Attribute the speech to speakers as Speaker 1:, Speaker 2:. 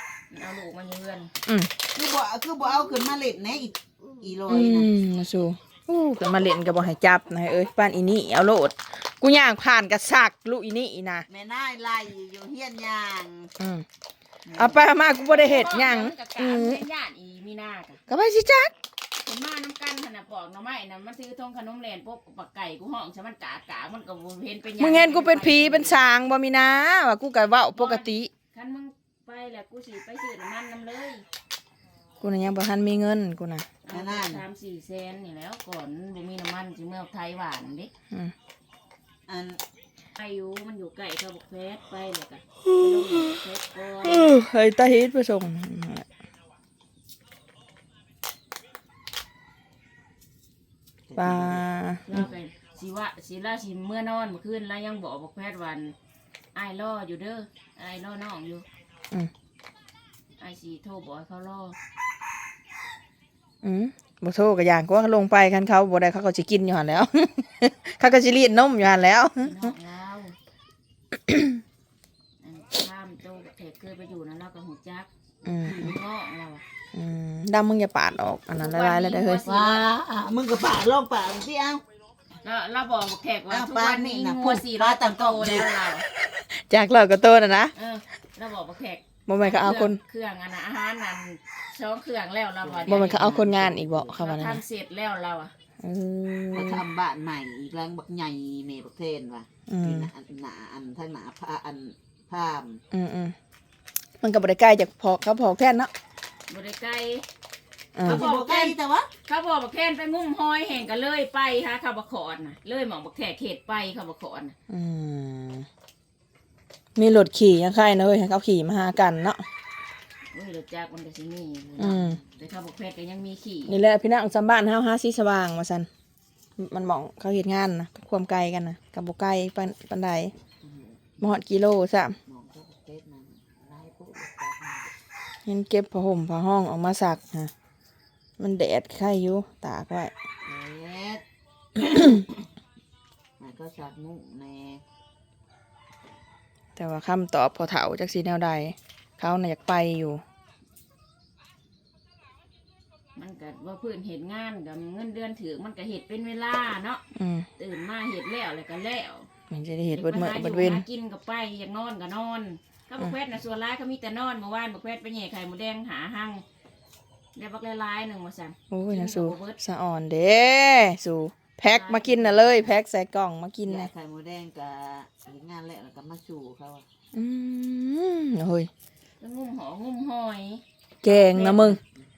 Speaker 1: มันเอาลูกมันอยู่เรือน
Speaker 2: อืม
Speaker 3: คือบ่คือบ่เอาขึ้นมาเล่นแหน่อีอีลอ
Speaker 2: อื
Speaker 3: ยนะ
Speaker 2: มมาสู่อู้ก็มาเล่นกับบ่ให้จับนะเอ้ยป้านอีนี่เอาโลด กูย่างผ่านกระซักลูกอีนี่อีนะ
Speaker 3: แม่นายไล่อยู่เฮียนย่าง
Speaker 2: อืมเอาไปเอามากูบ่ได้เฮ็ดหยัง
Speaker 1: กับ
Speaker 2: อื
Speaker 1: การ
Speaker 2: ม
Speaker 1: เล่นญาติอีมีนาค่ะ
Speaker 2: ก็ไปสิจัก
Speaker 1: คนมาน้ำกันขนาดปอกหน่อไม้นะมันซื้อทงขนมแลนปุ๊บปักไก่กูห้องใช่มันกากามันก็บ่เห็นเป็นหยัง
Speaker 2: มึงเห็นกูเป็นผีเป็นสางบ่มีนะว่ากูก็เว้าปกติ
Speaker 1: คันมึงไปแล้วกูสิไปซื้อน้ำมันน้ำเลย
Speaker 2: กูน่ะยังบ่ทันมีเงินกูน่ะ
Speaker 1: เอาสามสี่เซนนี่แล้วก่อนบ่มีน้ำมันสิเมื่อไทยหวานเด็ก
Speaker 2: อืม
Speaker 3: อัน
Speaker 1: ไปอยู่มันอยู่ไก่เขาบอกแพทไปเลยกะไปลงบอกแพทก่อน
Speaker 2: เออเฮ้ยตาฮิตไปส่งปลา
Speaker 1: เราไปสิว่าสิลาสิเมื่อนอนเมื่อคืนแล้วยังบอกบอกแพทย์วันไอ้ายรออยู่เด้อไอ้ายรอน้องอยู่
Speaker 2: อืม
Speaker 1: ไอ้ายสีโทรบอกให้เขารอ
Speaker 2: อืม บ่โทรก็อย่างก็ว่าลงไปคันเขาบ่ได้เขาก็สิกินอยู่หั่นแหล้ว เขาก็สิรีดนมอยู่หั่นแหล้ว
Speaker 1: พี่น้องเราอันข้ามโตกับเทกเคยไปอยู่นะเรากับหูจัก
Speaker 2: อืม
Speaker 1: อยู่ง้อเราอะ
Speaker 2: อืมดำมึงอย่าปาดออกอันนั้นละลายแล้วได้อเฮ้ย
Speaker 3: ว่าอะมึงก็ปาดลองปาดสิเอา
Speaker 1: แล้วเราบอกบอกแขกว่า
Speaker 3: อ้าว
Speaker 1: ทุกวันนี้
Speaker 3: ป้านี่น่ะ
Speaker 1: งัวสี่ร้อยตันโต แล้วเรา
Speaker 2: จากเราก็โตน่ะนะ
Speaker 1: เออเราบอกบอกแขก
Speaker 2: บ่แม่นเขาเอาคน
Speaker 1: เครื่องอันนะอาหารนั่น สองเครื่องแล้วเราว่า
Speaker 2: บ่แม่นเขาเอาคนงานอีกบ่เขาว่า
Speaker 1: เรา
Speaker 2: นั่นน่ะ
Speaker 1: ทำเสร็จแล้วเราอะ
Speaker 2: เออ
Speaker 3: มาทำบ้านใหม่อีกแรงบักใหญ่เมบักเทนว่ะ
Speaker 2: อืม
Speaker 3: หนาหนาอันทั้งหนาผ้าอันผ้าม
Speaker 2: อืมอืมมันก็บ่ได้ใกล้จากพอเขาพอแค่นเนาะ
Speaker 1: บริไกล
Speaker 2: อืม
Speaker 3: เขาบอกใกล้แต่ว่า
Speaker 1: เขาบอกบักแคนไปงุ่มหอยแห่งกันเลยไปฮะเขาบักขอนนะเลยหมองบักแขกเขตไปเขาบักขอนน่ะ
Speaker 2: อืมมีรถขี่ยังใครนะเฮ้ยให้เขาขี่มาหากันเนาะ
Speaker 1: โอ้ยรถจักรมันก็สิมี
Speaker 2: อืม
Speaker 1: แต่เขาบักแพทย์ก็ยังมีขี่
Speaker 2: นี่แหละพี่น้องจำบ้านเฮาหาสีสว่างว่าซั่นมันหมองเขาเฮ็ดงานนะความไกลกันนะกับบ่ไกลปานปานใดบ่ฮอดกิโลซะ
Speaker 3: มองเขาบอกเทศนั้นไล่ปุ๊บจักมา
Speaker 2: เห็นเก็บผ้าห่มผ้าห้องออกมาซักฮะมันแดดไข่อยู่ตากไว้
Speaker 3: เฮ็ด มันก็สักมุ้งแน่
Speaker 2: แต่ว่าคำตอบพอเฒ่าจักสีแนวใด เขาน่ะอยากไปอยู่
Speaker 1: มันก็ว่าพื้นเหตุงานกับเงินเดือนถือมันก็เหตุเป็นเวลาเนาะ
Speaker 2: อืม
Speaker 1: ตื่นมาเหตุแล้วอะไรก็แล้ว
Speaker 2: มันจะได้เห็นเบิดมื้อ
Speaker 1: หา
Speaker 2: เบิดเว้น
Speaker 1: หากินกับไปอยากนอนก็นอนเขาบักแพทย์นะส่วนร้ายเขามีแต่นอนเมื่อวานบักแพทย์ไปแย่ไข่หมูแดงหาหั่งแล้วบักลายๆหนึ่งมาสั่น
Speaker 2: โอ้ยนะสูสะอ่อนเด้สูแพ็คมากินน่ะเลย แพ็คใส่กล่องมากิน
Speaker 3: กิน
Speaker 2: น่ะ
Speaker 3: ไข่หมูแดงกับเฮ็ดงานแล้วแล้วก็มาสู่เขาอะ
Speaker 2: อืมเฮ้ย
Speaker 1: แล้วงุ่มหองุ่มหอย
Speaker 2: แกงนะมึง